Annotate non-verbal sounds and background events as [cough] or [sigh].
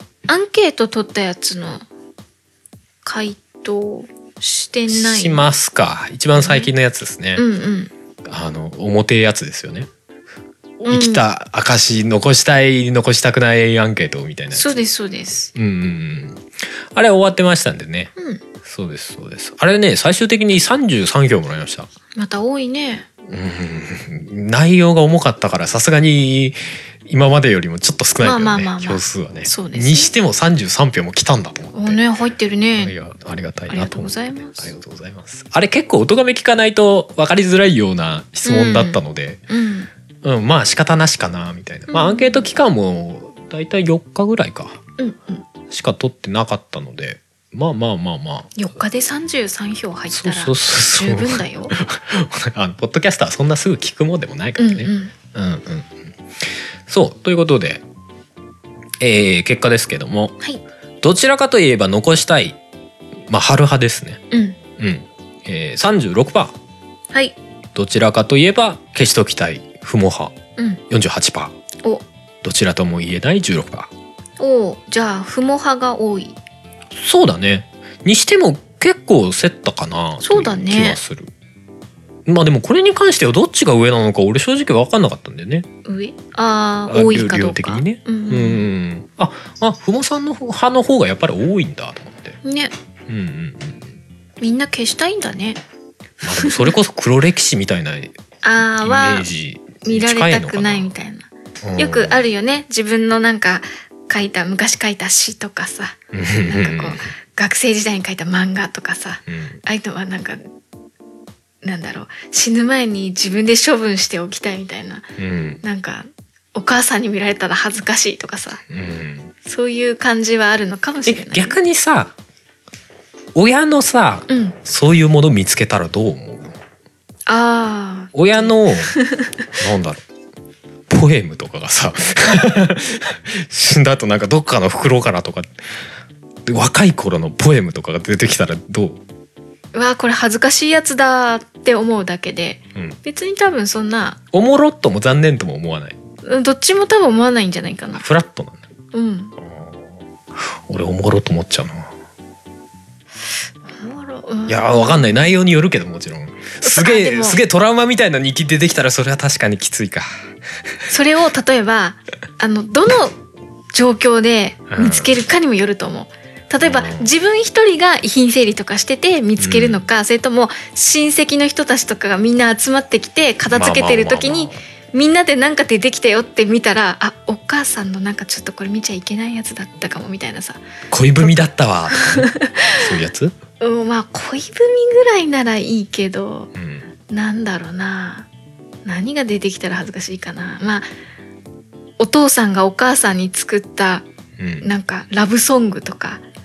アンケート取ったやつの回答してないしますか。一番最近のやつですね。うんうんあの、表やつですよね。う生んきた証、残したい、残したくないアンケートみたいなやつ。そうですそうですうんうんうん。あれ終わってましたんでね。うんそうです、そうです。あれね、最終的に33票もらいました。 [laughs] また多いねうん内容が重かったからさすがに今までよりもちょっと少ないけどね、まあまあまあまあ票数はねそうですねにしても33票も来たんだと思っおて、ね入ってるあねりがありがたいありながとと思うごってざいますありがとうございますあれ結構音がめ聞かないと分かりづらいような質問だったので、うんうんまあ仕方なしかなみたいな、まあうんアンケート期間もだいたい4日ぐらいかうんうんしか取ってなかったのでまあまあまあまあ4日で33票入ったらそうそうそう十分だよあのポッドキャスターはそんなすぐ聞くもんでもないかうらんね、うんうんうんうん、そうということで、えー結果ですけどもはいどちらかといえば残したい、まあ、春派ですね、うんうんえー、36%はいどちらかといえば消しときたい不毛派うん48%おどちらとも言えない16%おうじゃあ不毛派が多いそうだねにしても結構競ったかなそうだねという気はするまあでもこれに関してはどっちが上なのか俺正直分かんなかったんだよね上あああ多いかど量う的かにねうんううんん、ああふもさんの派の方がやっぱり多いんだと思ってねうんうんうんみんな消したいんだねまあでもそれこそ黒歴史みたい [laughs] なイメああはージ見にら近れいたのくかなないみたいなよくあるよね自分のなんか書いた昔書いた詩とかさうんなんかこう学生時代に書いた漫画とかさうんうんああいうのはなんかなんだろう死ぬ前に自分で処分しておきたいみたいなうんなんかお母さんに見られたら恥ずかしいとかさうんそういう感じはあるのかもしえれない逆にさ親のさうんそういうもの見つけたらどう思うああ親 [laughs] のなんだろうポエムとかがさ死んだ後なんかどっかの袋からとかで若い頃のポエムとかが出てきたらどう、うわあこれ恥ずかしいやつだって思うだけでうん、別に多分そんなおもろっとも残念とも思わないうんどっちも多分思わないんじゃないかなフラットなんだうん俺おもろと思っちゃうなおもろうんいやーわかんない内容によるけどもちろんすあげでえもすげえトラウマみたいな日記出てきたらそれは確かにきついかそれを例えばあのどの状況で見つけるかにもよると思う。例えばうん自分一人が遺品整理とかしてて見つけるのか、それとも親戚の人たちとかがみんな集まってきて片付けてる時まあにまあまあみんなでなんか出てきたよって見たらあお母さんのなんかちょっとこれ見ちゃいけないやつだったかもみたいなさ、まあ恋文だった [laughs] わとかねそういうやつ、うん、まあ恋文ぐらいならいいけどうん、なんだろうな何が出てきたら恥ずかしいかなまあお父さんがお母さんに作ったうんなんかラブソングとか